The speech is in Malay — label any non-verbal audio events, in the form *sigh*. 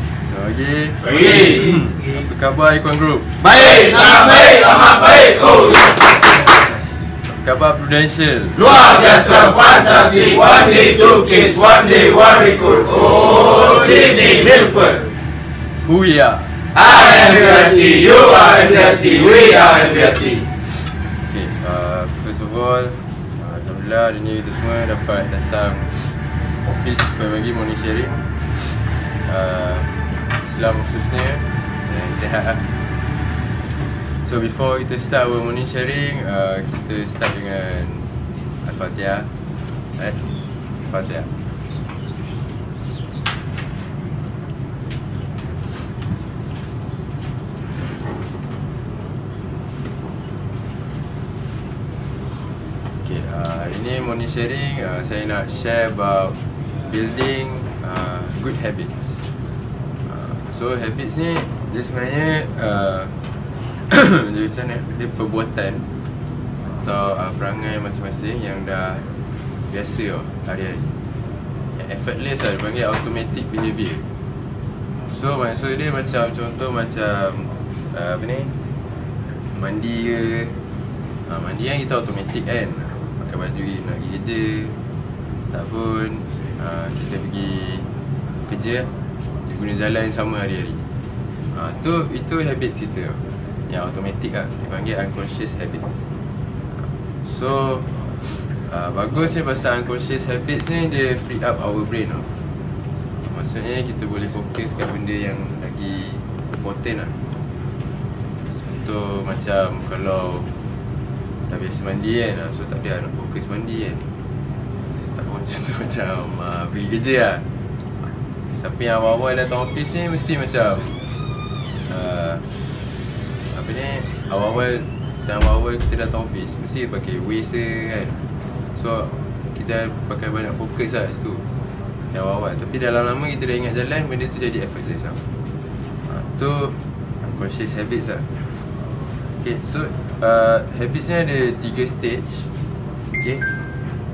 Wih. Apa khabar Icon Group? Baik, sangat baik, amat baik. Oh, Apa khabar Prudential? luar biasa, fantastic. One day two kids, one day one recruit. Oh, Sydney Milford. Who we are? I am MBRT, you are MBRT, we are MBRT. Okay, uh, first of all uh, Alhamdulillah hari ni kita semua dapat datang Office bagi morning sharing uh, Islam khususnya Dan sihat lah So before kita start our morning sharing uh, Kita start dengan Al-Fatihah Right? Al-Fatihah Okay, uh, hari ni morning sharing uh, saya nak share about building good habits. Uh, so habits ni dia sebenarnya uh, *coughs* dia mana? Dia perbuatan atau uh, perangai masing-masing yang dah biasa tau hari-hari. Yang effortless lah, dia panggil automatic behaviour. So maksud dia macam contoh macam uh, apa ni? Mandi ke ha, Mandi kan kita automatik kan Pakai baju nak pergi kerja Tak pun ha, Kita pergi kerja Kita guna jalan yang sama hari-hari. Ha, tu Itu habit kita. Yang automatik lah. Dipanggil unconscious habits. So uh, Bagusnya pasal unconscious habits ni Dia free up our brain tau Maksudnya kita boleh fokus kat benda yang lagi important lah. Contoh macam kalau dah biasa mandi kan So tak ada nak fokus mandi kan. Tak pun contoh macam uh, pergi kerja lah Siapa yang awal-awal datang office ni mesti macam uh, Apa ni Awal-awal Time awal kita datang office Mesti pakai Waze kan. So Kita pakai banyak fokus lah situ. Yang awal-awal. Tapi dalam lama kita dah ingat jalan Benda tu jadi effortless lah uh, Tu Unconscious habits lah. Okay, so uh, habits ni ada tiga stage. Okay.